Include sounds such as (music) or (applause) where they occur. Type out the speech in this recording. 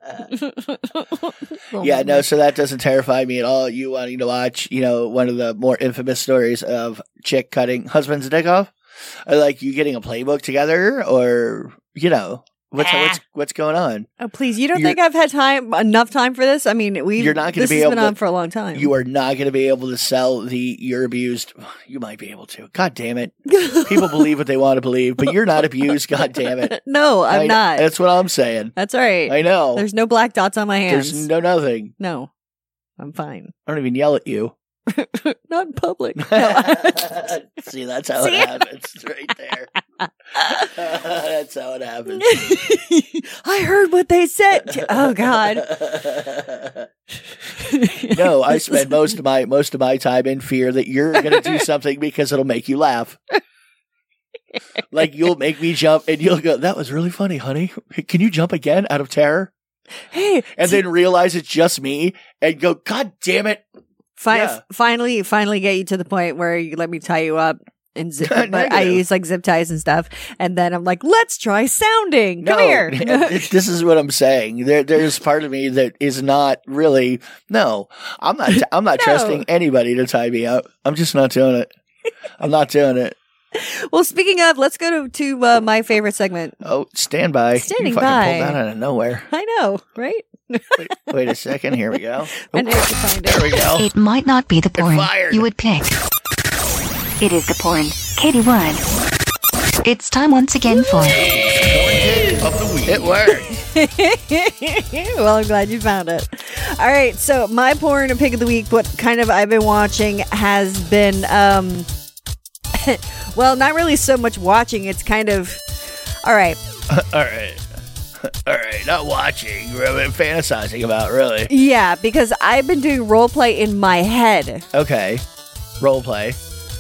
Clean. yeah, no. So that doesn't terrify me at all. You wanting to watch, you know, one of the more infamous stories of chick cutting husband's dick off, or like you getting a playbook together, or you know, what's Ah. what's what's going on? Oh please! You don't You're- think I've had time enough time for this? I mean, we You're not gonna this be has able been to- on for a long time. You are not going to be able to sell the you're abused. (sighs) You might be able to. God damn it. (laughs) People believe what they want to believe, but you're not abused. God damn it. no, I'm I- not. That's what I'm saying. That's all right. I know. There's no black dots on my hands. There's no nothing. no, I'm fine. I don't even yell at you. not (laughs) in public. No, (laughs) I- See, that's how See? it happens right there. (laughs) that's how it happens. I heard what they said. (laughs) Oh God. (laughs) no, (laughs) I spend most of my most of my time in fear that you're going (laughs) to do something because it'll make you laugh. Like you'll make me jump and you'll go, "That was really funny, honey. Can you jump again out of terror?" Hey, And then realize it's just me and go, "God damn it." Fi- Yeah. Finally, finally get you to the point where you let me tie you up (laughs) and zip, God, but I negative. use like zip ties and stuff. And then I'm like, let's try sounding. Come No, (laughs) here. (laughs) th- this is what I'm saying. There, there's part of me that is not really. No, I'm not. I'm not (laughs) No. trusting anybody to tie me up. I'm just not doing it. I'm not doing it. well, speaking of, let's go to, to uh, my favorite segment. Oh, stand by. Standing you fucking by. Pulled that out of nowhere. I know, right? Wait, wait a second. Here we (laughs) go. I know you can find There it. (laughs) we go. It might not be the porn fired. you would pick. It is the porn. Katie won. It's time once again for It worked. well, I'm glad you found it. All right, so my porn pick of the week, what kind of I've been watching has been, um, (laughs) well, not really so much watching. It's kind of, all right, (laughs) All right. All right. Not watching. Really fantasizing about. Really. yeah, because I've been doing role play in my head, Okay. Role play.